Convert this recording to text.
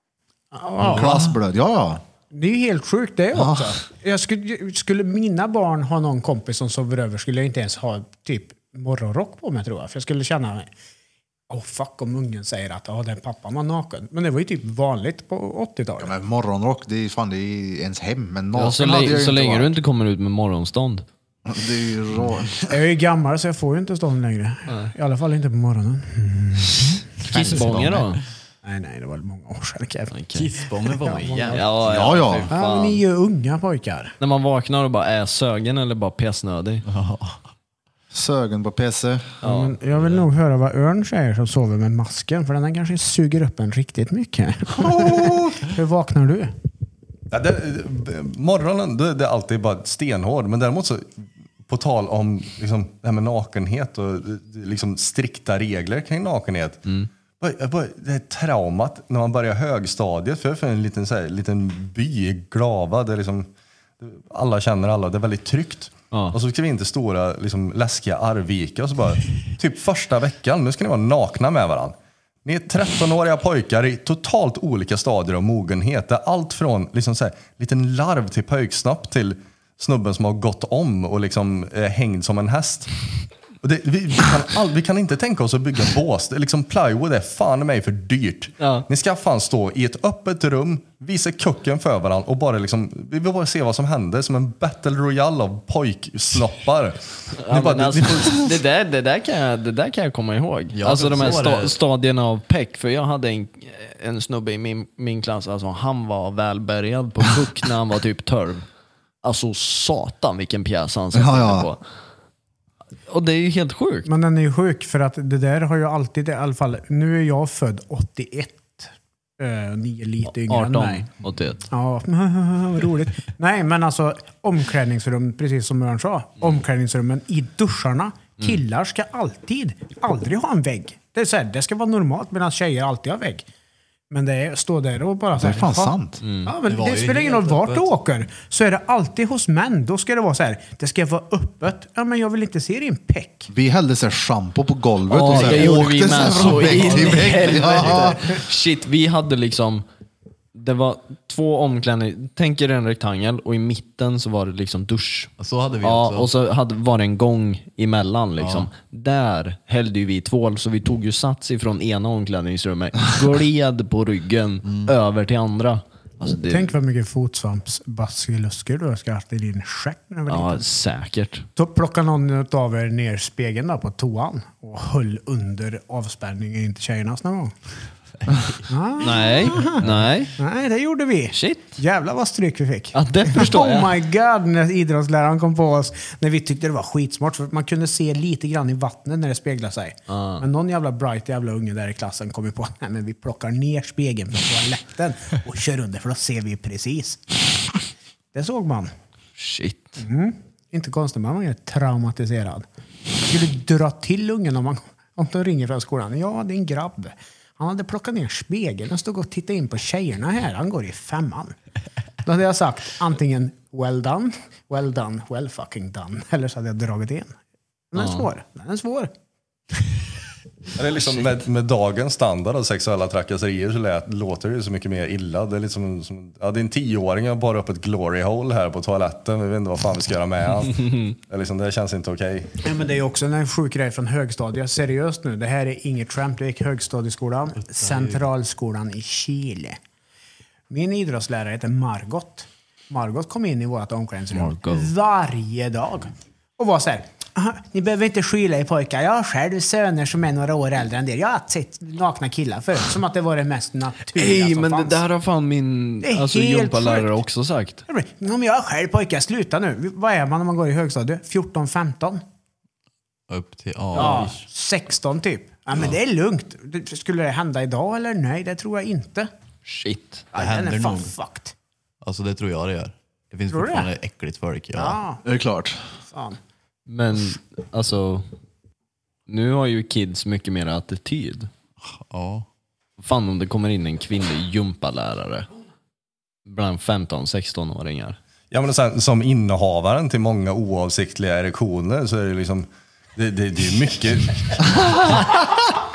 Ja. Klassblöd. Ja, ja. Det är ju helt sjukt det också. Jag skulle, skulle mina barn ha någon kompis som sover över skulle jag inte ens ha typ morgonrock på mig tror jag. För jag skulle känna, åh fuck om ungen säger att oh, den pappan var naken. Men det var ju typ vanligt på 80-talet. Men morgonrock, det är fan det är ju ens hem. Men naken Ja, så hade jag lä- ju så inte länge du varit. inte kommer ut med morgonstånd. Det är ju rå... Jag är ju gammal så jag får ju inte stånd längre. I alla fall inte på morgonen. Kissbånge då? Nej, nej, det var många år sedan Kevin. Kissbomben var ju jävligt... Ja, Ja, ja. Ja, fy men fan. ni är ju unga pojkar. När man vaknar och bara är sögen eller bara pissnödig. Sögen på PC. Ja, men jag vill nog höra vad Örn säger som sover med masken, för den här kanske suger upp en riktigt mycket. Hur vaknar du? Ja, det, morgonen det, det är alltid bara stenhård, men däremot så på tal om liksom, det här med nakenhet och eh, liksom, strikta regler kring nakenhet. Bara- jag bara- Det är traumat när man börjar högstadiet. För jag är från en liten, så här, liten by, i Glava, där liksom, alla känner alla. Det är väldigt tryggt. Ja. Och så ska vi inte stora liksom, läskiga Arvika. Och så bara, typ första veckan, nu ska ni vara nakna med varandra. Ni är 13-åriga pojkar i totalt olika stadier av mogenhet. Det är allt från liksom så här, liten larv till pöjksnopp till snubben som har gått om och liksom är hängd som en häst. Och det, vi, vi, kan all, vi kan inte tänka oss att bygga bås. Det är Liksom plywood är fan i mig för dyrt. Ja. Ni ska fan stå i ett öppet rum, visa kucken för varandra och bara liksom, vi vill bara se vad som händer. Som en battle royale av pojksnoppar. Ni Ja, men bara, ni- alltså, ni- det, där, det, där kan jag, det där kan jag komma ihåg. Ja, alltså de här så är sta, det. stadierna av peck. För jag hade en, en snubbe i min, min klass, alltså, han var välbärgad på puck när han var typ 12. Alltså satan vilken pjäs han satte Ja, ja. på. Och det är ju helt sjukt. Men den är ju sjuk för att det där har ju alltid, i alla fall, nu är jag född 81. Uh, ni är lite yngre än 18, mig. 81. Ja, vad roligt. Nej, men alltså omklädningsrum, precis som Örn sa. Mm. Omklädningsrummen i duscharna. Killar ska alltid, aldrig ha en vägg. Det, är så här, det ska vara normalt medan tjejer alltid har vägg. Men det är, stå där och bara... så Det är här, fan "Ha." Mm. sant. Ja, men Mm. Det var det, ju spelar ingen roll helt vart du öppet. åker. Så är det alltid hos män. Då ska det vara så här. Det ska vara öppet. Ja, men jag vill inte se din peck. Vi hällde så här shampoo på golvet Ja, och så det här, gjorde vi åkte så här med så från in vägg i till vägg. Ja. helvete. Shit, vi hade liksom, det var två omklädningar, tänk er en rektangel och i mitten så var det liksom dusch. Och Så hade vi Ja, också. och så hade, var det en gång emellan. Liksom. Där hällde ju vi tvål, så vi tog ju sats ifrån ena omklädningsrummet, gled på ryggen över till andra. Alltså det, Mm. Tänk vad mycket fotsvampsbasilusker du ska ha haft i din stjärt när du var liten. ja, säkert. Då plockade någon av er ner spegeln där på toan och höll under avspärrningen in till tjejernas någon gång. Ah, Nej, nej. Nej, det gjorde vi. Shit. Jävlar vad stryk vi fick. Ja, det förstår oh jag. my god, när idrottsläraren kom på oss. När vi tyckte det var skitsmart. För man kunde se lite grann i vattnet när det speglade sig. Ah. Men någon jävla bright jävla unge där i klassen kom ju på att vi plockar ner spegeln från toaletten och kör under för då ser vi precis. Det såg man. Shit. Inte konstigt, man är traumatiserad. Skulle dra till ungen om, man, om de ringer från skolan. Ja, det är en grabb. Han hade plockat ner spegeln och stod och tittade in på tjejerna här. Han går i femman. Då hade jag sagt antingen well done, well done, well fucking done. Eller så hade jag dragit in. Den är svår. Den är svår. Det är liksom med, med dagens standard av sexuella trakasserier så lät, låter det ju så mycket mer illa. Det är liksom, som, ja, det är en tioåring och bara upp ett glory hole här på toaletten. Vi vet inte vad fan vi ska göra med han. Det, är liksom, det känns inte okej. Nej, men det är också en sjuk grej från högstadiet. Seriöst nu, det här är inget tramp. Jag gick högstadieskolan, Centralskolan i Chile. Min idrottslärare heter Margot. Margot kom in i vårt omklädningsrum Margot. varje dag och var så här. "Aha, Ni behöver inte skylla er pojkar. Jag har själv söner som är några år äldre än er. Jag har sett nakna killar förut, som att det var det mest naturliga Ej, som men det fanns. där har fan min Det är alltså, helt gympalärare sjukt. också sagt. Ja, men jag har själv pojkar, sluta nu. Vad är man när man går i högstadiet? 14-15? Upp till A. Ja, 16 typ. Ja, men det är lugnt. Det- Skulle det hända idag eller? Nej, det tror jag inte. Shit. Ja, den händer är fan nog. fucked. Alltså det tror jag det gör. Det finns Tror du fortfarande äckligt folk. Ja. Ja, Det är klart. fan. Men alltså, nu har ju kids mycket mer attityd. Ja. Fan om det kommer in en kvinnlig gympalärare bland 15-16-åringar. Ja, men och sen, som innehavaren till många oavsiktliga erektioner så är det liksom... Det, det, det är mycket...